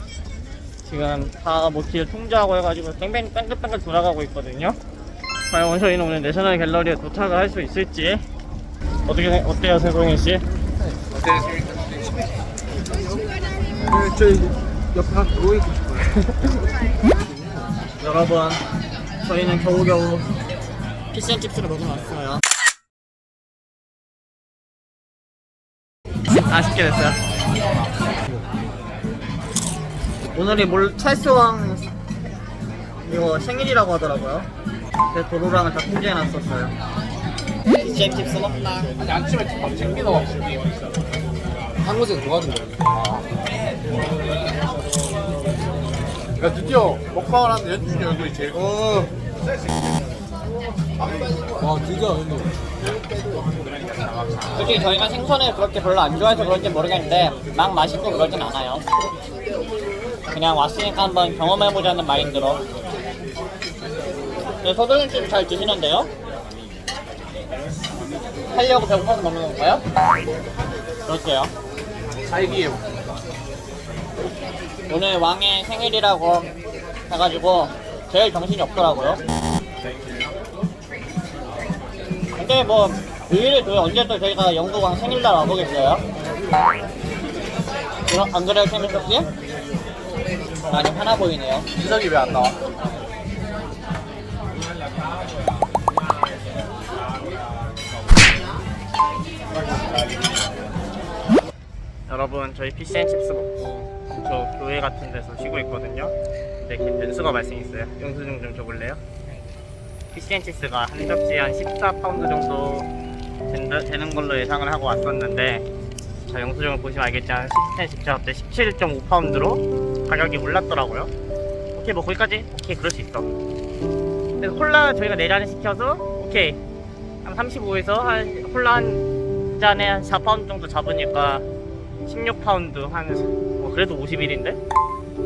지금 다 모티를 통제하고 해가지고 뺑뺑 뺑글뺑글 돌아가고 있거든요 과연 저희는 오늘 내셔널 갤러리에 도착을 할 수 있을지 어떻게 어때요 세봉이 씨? 네, 저 옆에 한 누워 있고 싶어요. 여러분 저희는 겨우겨우 피시앤칩스를 먹으러 왔어요. 아쉽게 됐어요. 오늘이 몰 찰스왕 이거 생일이라고 하더라고요. 그래서 도로랑을 다 통제해놨었어요. 피시앤칩스 먹나? 아니 아침에 밥 챙겨 넣어. 한 곳에 도와준 거야. 야 드디어 먹방을 하는 연준이 얼굴이 제일 커. 어. 와 드디어 운동. 솔직히 저희가 생선을 그렇게 별로 안 좋아해서 그런지 모르겠는데 막 맛있고 그러진 않아요 그냥 왔으니까 한번 경험해보자는 마인드로 네, 서동현 씨도 잘 드시는데요? 하려고 배고파서 먹는 건가요? 그럴게요. 딸기에 오늘 왕의 생일이라고 해가지고 제일 정신이 없더라고요. 근데 뭐 의외로 그 언제 또 저희가 영국 왕 생일날 와보겠어요? 그럼 안 그래요, 최민석 씨? 많이 화나 보이네요. 민석이 왜 안 나와? 여러분 저희 피시앤칩스 먹고 저 교회 같은 데서 쉬고 있거든요. 근데 이렇게 변수가 발생했어요. 영수증 좀 줘볼래요? 피시앤칩스가 한 접시에 한 14파운드 정도 된다, 되는 걸로 예상을 하고 왔었는데 자 영수증을 보시면 알겠지만 10, 10, 10, 17.5파운드로 가격이 올랐더라고요. 오케이 뭐 거기까지? 오케이 그럴 수 있어. 그래서 콜라 저희가 4잔을 시켜서 오케이. 한 35에서 한 콜라 한 잔에 한 4파운드 정도 잡으니까 16파운드 한뭐 그래도 50일인데?